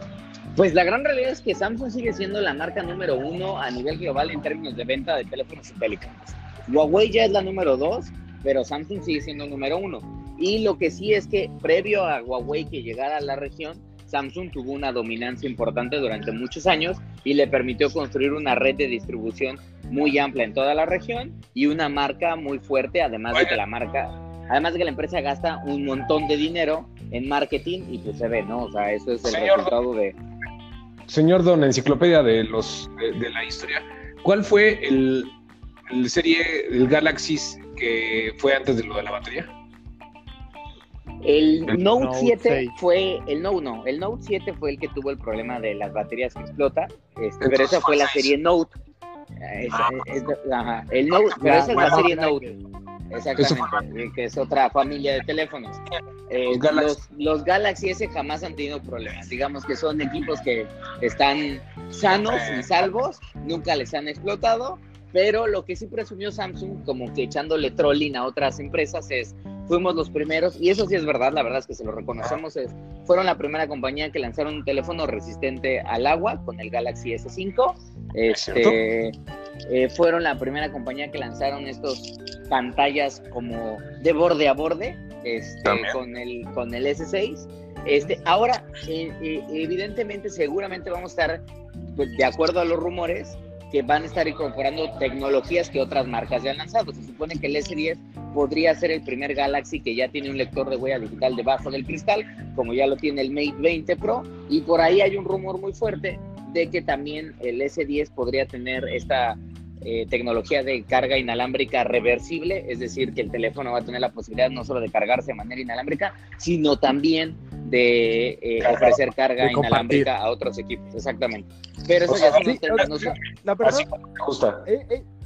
Pues la gran realidad es que Samsung sigue siendo la marca número uno a nivel global en términos de venta de teléfonos inteligentes. Huawei ya es la número dos, pero Samsung sigue siendo número uno. Y lo que sí es que previo a Huawei que llegara a la región, Samsung tuvo una dominancia importante durante muchos años y le permitió construir una red de distribución muy amplia en toda la región y una marca muy fuerte, además de que la marca, además de que la empresa gasta un montón de dinero en marketing y pues se ve, ¿no? O sea, eso es el Señor resultado de... Señor Don, enciclopedia de los de, de la historia, ¿cuál fue el, el serie el Galaxy que fue antes de lo de la batería? El, el Note, Note 7 6. fue, el Note no, el Note 7 fue el que tuvo el problema de las baterías que explotan, este, pero esa fue la serie Note. Es, ah, es, ajá, el Note, pero esa es la serie Note. Exactamente, que es otra familia de teléfonos. Eh, los, Galaxy. Los, los, Galaxy S jamás han tenido problemas. Digamos que son equipos que están sanos y salvos, nunca les han explotado. Pero lo que sí presumió Samsung, como que echándole trolling a otras empresas, es fuimos los primeros, y eso sí es verdad, la verdad es que se lo reconocemos, es, fueron la primera compañía que lanzaron un teléfono resistente al agua con el Galaxy S5. Este, eh, fueron la primera compañía que lanzaron estos pantallas como de borde a borde este, con, el, con el S6. Este, ahora, eh, eh, evidentemente, seguramente vamos a estar, pues, de acuerdo a los rumores, que van a estar incorporando tecnologías que otras marcas ya han lanzado. Se supone que el S10 podría ser el primer Galaxy que ya tiene un lector de huella digital debajo del cristal, como ya lo tiene el Mate 20 Pro, y por ahí hay un rumor muy fuerte de que también el S10 podría tener esta eh, tecnología de carga inalámbrica reversible, es decir, que el teléfono va a tener la posibilidad no solo de cargarse de manera inalámbrica, sino también de eh, ofrecer carga de inalámbrica a otros equipos, exactamente. Pero eso o sea, ya sí, son no, La verdad, eh, eh,